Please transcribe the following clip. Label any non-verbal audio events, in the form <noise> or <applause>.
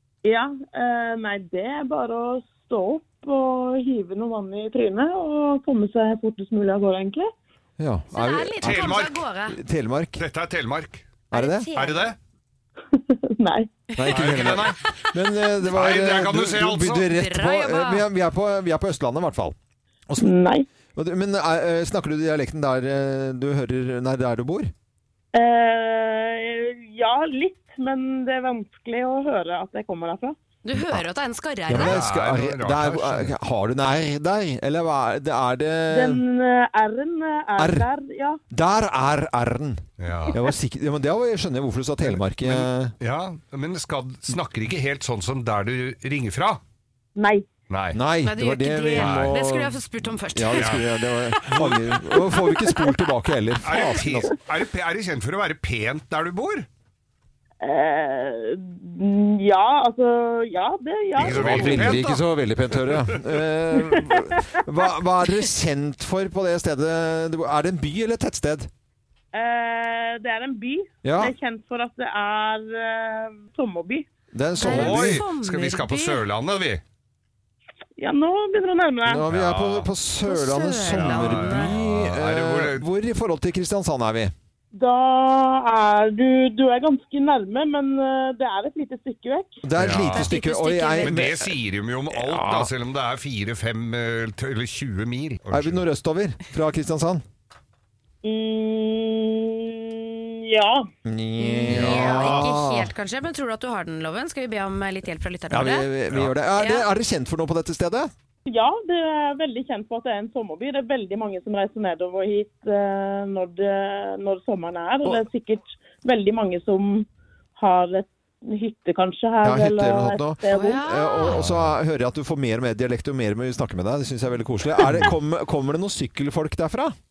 Ja, eh, nei, det er bare å stå opp og hive noe vann i trynet og komme seg fortest mulig av gårde, egentlig. Ja. Så det vi- er litt sånn Telemark. kanskje av gårde. Telemark, Dette er Telemark. er det det? Tele- Er det det? nei. Er det Nei, ikke ikke det, nei? Telemark. Men eh, det var Nei, det eh, kan Du, du se, du altså. begynte rett Bra på eh, jobba. vi er- Vi er på, vi er på Østlandet, i hvert fall. Nei. Og du- Men eh, eh, snakker du dialekten der eh, du hører Nei, der du bor? Eh, ja, litt, men det er vanskelig å høre at jeg kommer derfra. Du hører jo at det er en skarre Ja, men her. det skal, Det er noe der, rart her, skjønner har du en R der? Eller hva er det? Er Den det eh, R-en eh, R. er der, ja. der er R-en! Ja. Jeg var sikker, ja, men det var- jeg skjønner jeg hvorfor du sa Telemark. eh. Ja, men skal, snakker ikke helt sånn som der du ringer fra. Nei. Nei. Nei, Nei, det du var gjør det ikke vi det. må Det skulle jeg ha spurt om først. Ja, det skulle jeg. Det <laughs> var, Angrer- og får vi ikke spol tilbake heller. Er du, Fasen, pe- altså. er, du, pe- er du kjent for å være pent der du bor? Eh, mm, ja, altså Ja, det ja. Ikke så Det var Veldig pent, veldig, ikke da. så veldig pent, hører jeg. Eh, Hva, hva er dere kjent for på det stedet? du bor? Er det en by eller et tettsted? Eh, det er en by. Ja. Det er kjent for at det er eh, sommerby. Det er en Det er en sommerby. Oi! Skal vi skal på sommerby. Sørlandet, vi. Ja, nå begynner du å nærme deg. Nå, vi er på, på Sørlandet Sørlandet. sommerby. Ja, er Eh, det hvor- Hvor i forhold til Kristiansand er vi? Da er du Du er ganske nærme, men eh, det er et lite stykke vekk. Det er et Ja. lite stykke. Og jeg, Men det sier de jo om alt, da, selv om det er 4-5 eller 20 mil. er vi nordøstover fra Kristiansand? Mm, ja. Ja, ikke helt kanskje, men tror du at du har den, Loven? Skal vi be om eh, litt hjelp fra lytterne Ah. Ja, vi, våre? vi, vi gjør det. Er, det. er dere kjent for noe på dette stedet? Ja, det er veldig kjent for at det er en sommerby. Det er veldig mange som reiser nedover hit eh, når, det, når sommeren er. Og det er sikkert veldig mange som har et hytte kanskje her. Ja, hytte eller noe sånt et nå. sted Å, hvor- ja. Eh, Og, og så hører jeg at du får mer og mer dialekt og mer og mer snakker med deg. Det syns jeg er veldig koselig. Er det, kom, kommer det noen sykkelfolk derfra?